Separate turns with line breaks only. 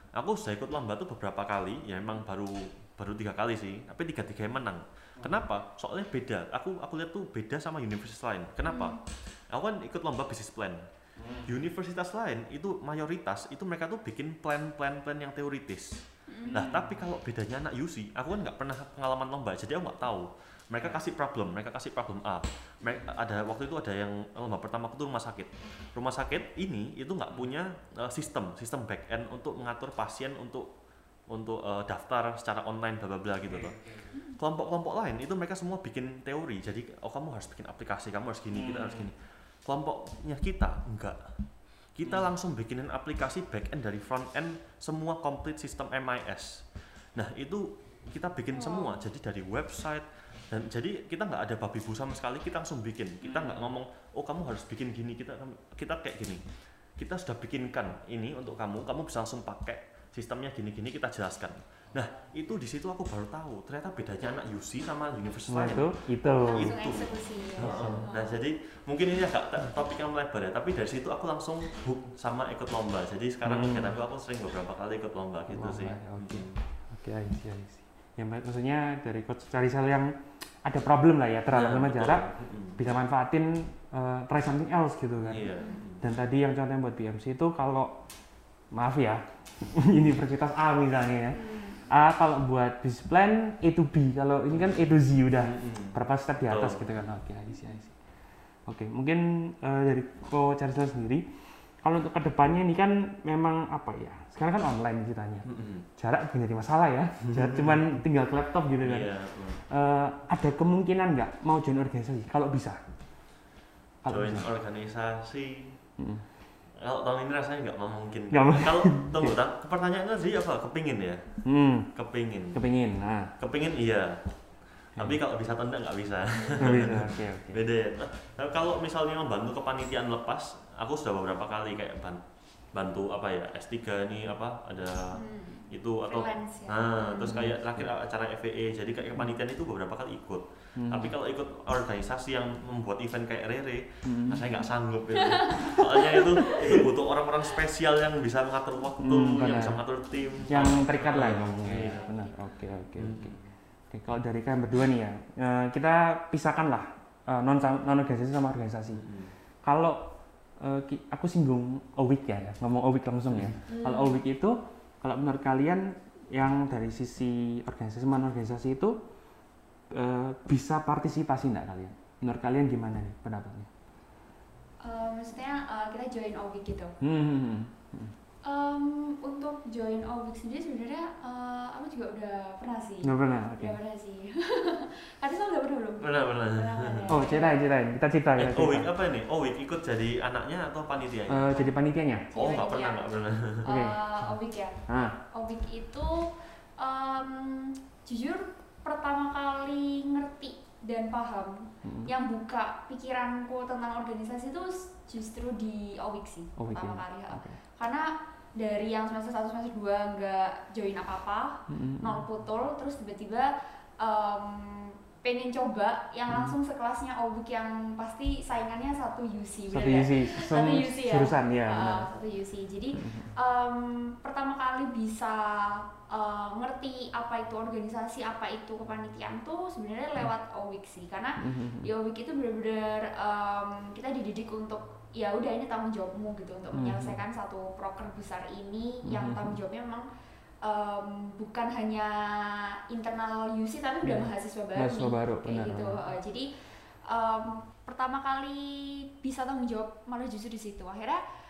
Aku sudah ikut lomba tuh beberapa kali, ya emang baru baru tiga kali sih, tapi tiga tiga menang. Kenapa? Soalnya beda. Aku aku lihat tuh beda sama universitas lain. Kenapa? Aku kan ikut lomba bisnis plan. Universitas lain itu mayoritas itu mereka tuh bikin plan-plan plan yang teoritis. Nah tapi kalau bedanya anak UC, aku kan nggak pernah pengalaman lomba, jadi aku nggak tahu. Mereka kasih problem, mereka kasih problem A. Mereka, ada waktu itu ada yang lomba pertama aku tuh rumah sakit. Rumah sakit ini itu nggak punya eh, sistem, sistem back end untuk mengatur pasien untuk untuk eh, daftar secara online bla bla bla gitu loh. Kelompok-kelompok lain itu mereka semua bikin teori. Jadi oh kamu harus bikin aplikasi, kamu harus gini, kita harus gini. Kelompoknya kita enggak. Kita langsung bikinin aplikasi back end dari front end semua complete sistem MIS. Nah, itu kita bikin semua. Jadi dari website dan jadi kita nggak ada babi bu sama sekali kita langsung bikin kita nggak ngomong oh kamu harus bikin gini kita kita kayak gini kita sudah bikinkan ini untuk kamu kamu bisa langsung pakai sistemnya gini-gini kita jelaskan nah itu di situ aku baru tahu ternyata bedanya anak UC sama universitas
nah
lain
itu itu
langsung
Itu.
eksekusi ya.
Heeh. Nah jadi mungkin ini agak yang melebar ya, tapi dari situ aku langsung hook sama ikut lomba. Jadi sekarang
Hmm.
kegiatan aku aku sering beberapa kali ikut lomba gitu
Wah,
sih.
oke oke see, I see. yang baik maksudnya dari coach Carisel yang ada problem lah ya sama
betul.
jarak
Mm-mm.
bisa manfaatin eh, try something else gitu kan
Iya.
dan tadi yang contohnya buat BMC itu kalau maaf ya universitas A misalnya ya A kalau buat business plan A to B kalau ini kan A to Z udah berapa step di atas
Betul.
gitu kan oke I see, I see. oke mungkin eh, dari coach Carisel sendiri kalau untuk ke depannya ini kan memang apa ya? Sekarang kan online ceritanya. Jarak bukan jadi masalah ya. Jarak cuman tinggal ke laptop gitu kan.
Iya, betul.
Eh, ada kemungkinan nggak mau join organisasi? Kalau bisa. Kalau
join
bisa.
organisasi
Mm.
Kalau tahun ini rasanya nggak mungkin
Nggak mungkin.
kalau tunggu tak pertanyaannya tadi apa kepingin ya
Hmm,
kepingin
kepingin. Nah,
kepingin iya tapi kalau bisa tenda nggak bisa
nggak bisa. Oke, oke.
beda ya Nah, kalau misalnya membantu kepanitiaan lepas aku sudah beberapa kali kayak ban- bantu apa ya S3 nih apa ada
Hmm.
itu atau
Freelance ya.
nah terus kayak terakhir acara FVE jadi kayak kepanitiaan itu beberapa kali ikut
Hmm.
tapi kalau ikut organisasi yang membuat event kayak Rere
Hmm.
nah, saya nggak sanggup itu soalnya itu itu butuh orang-orang spesial yang bisa mengatur waktu
Hmm,
yang bisa mengatur tim
yang terikat lah
Iya.
ya benar oke oke
Hmm.
oke oke kalau dari kalian berdua nih ya eh, kita pisahkan lah eh, non non organisasi sama organisasi
Hmm.
kalau eh, aku singgung OWIC ya, ya, ngomong OWIC langsung ya
Hmm.
kalau OWIC itu kalau menurut kalian yang dari sisi organisasi non organisasi itu eh, bisa partisipasi enggak kalian menurut kalian gimana nih pendapatnya
Eh, maksudnya eh, kita join OWIC gitu.
hmm, hmm, hmm.
Em, untuk join OWIC sendiri sebenarnya eh, aku juga udah pernah sih.
nggak pernah oke
Udah pernah sih. Karena saya udah pernah belum?
benar
Pernah kan ya?
oh ceritain ceritain kita cerita ya
eh, Owik apa ini Owik ikut jadi anaknya atau panitia
Eh, jadi panitianya
oh nggak pernah nggak pernah
Oke.
Eh, OWIC ya.
ah
OWIC itu em, jujur pertama kali ngerti dan paham
Hmm.
yang buka pikiranku tentang organisasi itu justru di OWIC sih
OWIC
pertama
ya.
kali ya.
Oke.
karena dari yang semester 1 semester 2 nggak join apa-apa
Hmm, hmm,
nol putul terus tiba-tiba em, pengen coba yang
Hmm.
langsung sekelasnya OWIC yang pasti saingannya satu UC
satu
bener ya?
UC
Satu UC ya?
jurusan ya benar.
satu UC jadi em, pertama kali bisa eh, ngerti apa itu organisasi apa itu kepanitiaan tuh sebenarnya lewat OWIC sih. Karena di OWIC itu benar-benar em, kita dididik untuk ya udah ini tanggung jawabmu gitu untuk menyelesaikan satu proker besar ini yang tanggung jawabnya memang em, bukan hanya internal UC tapi udah
Mhm.
mahasiswa baru
Mahasiswa baru,
kayak
benar,
gitu. Eh, jadi em, pertama kali bisa tanggung jawab malah justru di situ. Akhirnya